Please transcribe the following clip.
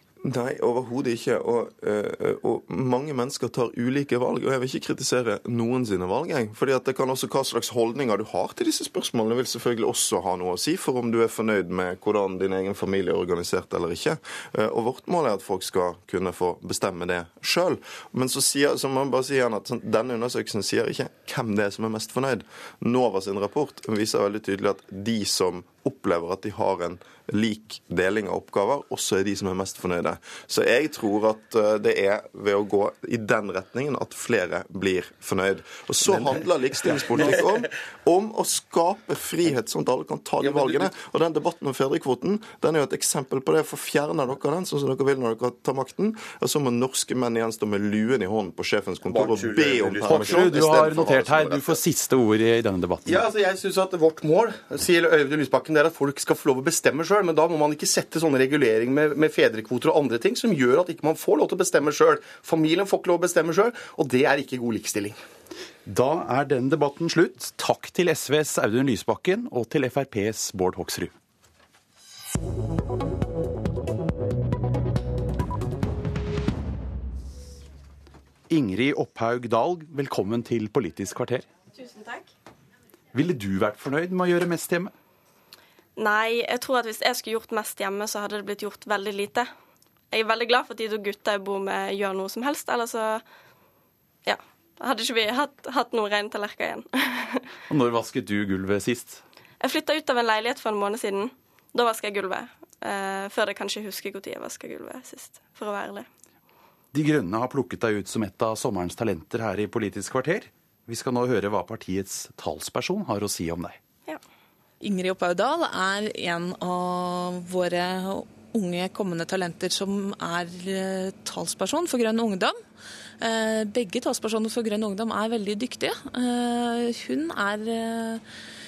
Nei, overhodet ikke. Og, uh, og, mange mennesker tar ulike valg. Og jeg vil ikke kritisere noen sine valg. Jeg. Fordi det kan også Hva slags holdninger du har til disse spørsmålene, vil selvfølgelig også ha noe å si for om du er fornøyd med hvordan din egen familie er organisert eller ikke. Uh, og vårt mål er at folk skal kunne få bestemme det sjøl. Men så, sier, så må jeg bare si igjen at sånn, denne undersøkelsen sier ikke hvem det er som er mest fornøyd. NOVA sin rapport viser veldig tydelig at de som opplever at de har en lik deling av oppgaver, også er de som er mest fornøyde. Så jeg tror at eh, det er ved å gå i den retningen at flere blir fornøyd. Og så handler likestillingspolitikk om, om å skape frihet, sånn at alle kan ta de valgene. Og den debatten om fedrekvoten den er jo et eksempel på det. For fjerner dere den, sånn som dere vil når dere tar makten, og så må norske menn igjen stå med luen i hånden på sjefens kontor og be om permisjon. Du har notert her, du får siste ord i denne debatten. Ja, altså jeg synes at Vårt mål sier Øyvind Lysbakken, det er at folk skal få lov å bestemme sjøl, men da må man ikke sette sånne reguleringer med, med, fedrekvoter og andre ting som gjør at ikke man får lov til å bestemme sjøl. Familien får ikke lov å bestemme sjøl, og det er ikke god likestilling. Da er den debatten slutt. Takk til SVs Audun Lysbakken og til FrPs Bård Hoksrud. Ingrid Opphaug Dahl, velkommen til Politisk kvarter. Tusen takk. Ville du vært fornøyd med å gjøre mest hjemme? Nei, jeg tror at hvis jeg skulle gjort mest hjemme, så hadde det blitt gjort veldig lite. Jeg er veldig glad for at de to gutta jeg bor med, gjør noe som helst. Ellers så ja, hadde ikke vi hatt, hatt noen rene tallerkener igjen. og når vasket du gulvet sist? Jeg flytta ut av en leilighet for en måned siden. Da vasker jeg gulvet. Eh, før jeg kanskje husker når jeg vaska gulvet sist, for å være ærlig. De Grønne har plukket deg ut som et av sommerens talenter her i Politisk kvarter. Vi skal nå høre hva partiets talsperson har å si om deg. Ingrid Opphaug er en av våre unge kommende talenter som er eh, talsperson for Grønn ungdom. Eh, begge talspersoner for Grønn ungdom er veldig dyktige. Eh, hun er